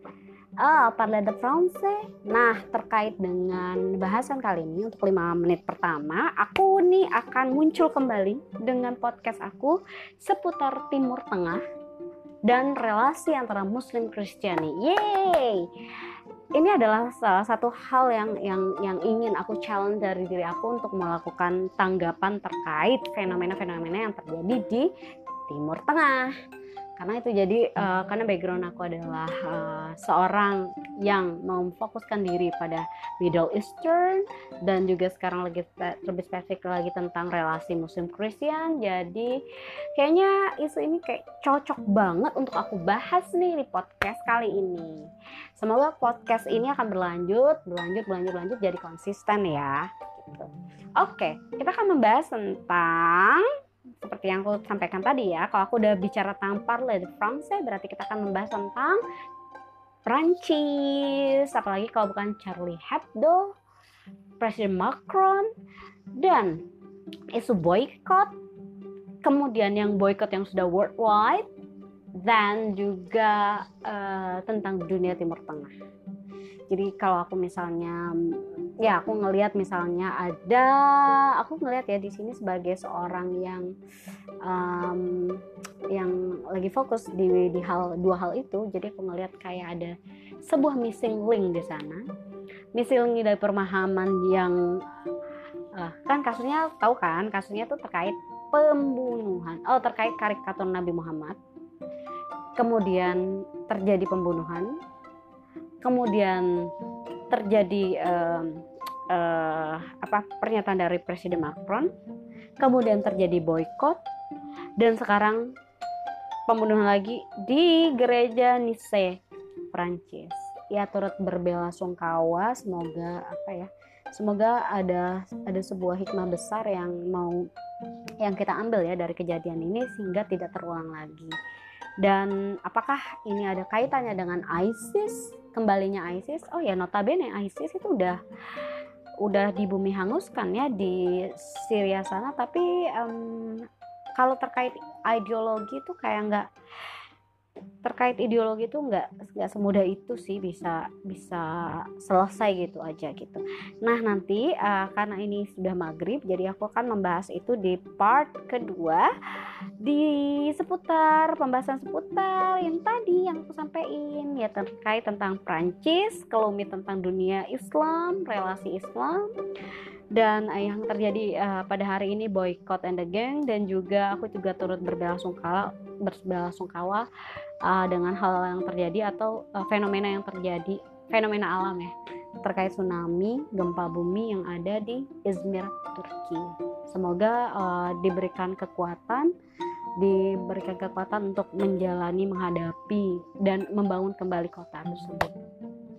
Ah, parle de français. Nah, terkait dengan bahasan kali ini untuk 5 menit pertama, aku nih akan muncul kembali dengan podcast aku seputar Timur Tengah dan relasi antara Muslim Kristiani. Yeay! Ini adalah salah satu hal yang yang yang ingin aku challenge dari diri aku untuk melakukan tanggapan terkait fenomena-fenomena yang terjadi di Timur Tengah karena itu jadi uh, karena background aku adalah uh, seorang yang memfokuskan diri pada Middle Eastern dan juga sekarang lagi lebih spesifik lagi tentang relasi Muslim Kristen jadi kayaknya isu ini kayak cocok banget untuk aku bahas nih di podcast kali ini. Semoga podcast ini akan berlanjut berlanjut berlanjut berlanjut jadi konsisten ya. Gitu. oke kita akan membahas tentang seperti yang aku sampaikan tadi ya, kalau aku udah bicara tentang parle de français berarti kita akan membahas tentang Prancis, apalagi kalau bukan Charlie Hebdo, Presiden Macron, dan isu boykot, kemudian yang boykot yang sudah worldwide, dan juga uh, tentang dunia Timur Tengah. Jadi kalau aku misalnya ya aku ngelihat misalnya ada aku ngelihat ya di sini sebagai seorang yang um, yang lagi fokus di di hal dua hal itu. Jadi aku ngelihat kayak ada sebuah missing link di sana. Missing link dari pemahaman yang uh, kan kasusnya tahu kan kasusnya tuh terkait pembunuhan oh terkait karikatur Nabi Muhammad. Kemudian terjadi pembunuhan kemudian terjadi uh, uh, apa pernyataan dari Presiden Macron, kemudian terjadi boykot dan sekarang pembunuhan lagi di gereja Nice, Prancis. Ya turut berbela sungkawa, semoga apa ya? Semoga ada ada sebuah hikmah besar yang mau yang kita ambil ya dari kejadian ini sehingga tidak terulang lagi. Dan apakah ini ada kaitannya dengan ISIS? Kembalinya ISIS? Oh ya, notabene ISIS itu udah udah di bumi hanguskan ya di Syria sana. Tapi um, kalau terkait ideologi itu kayak nggak terkait ideologi itu nggak nggak semudah itu sih bisa bisa selesai gitu aja gitu. Nah nanti uh, karena ini sudah maghrib, jadi aku akan membahas itu di part kedua di seputar pembahasan seputar yang tadi yang aku sampaikan ya terkait tentang Prancis, kelumit tentang dunia Islam, relasi Islam dan uh, yang terjadi uh, pada hari ini boycott and the gang dan juga aku juga turut berbelasungkawa berbelasungkawa uh, dengan hal yang terjadi atau uh, fenomena yang terjadi fenomena alam ya terkait tsunami gempa bumi yang ada di Izmir Turki. Semoga uh, diberikan kekuatan diberikan kekuatan untuk menjalani menghadapi dan membangun kembali kota tersebut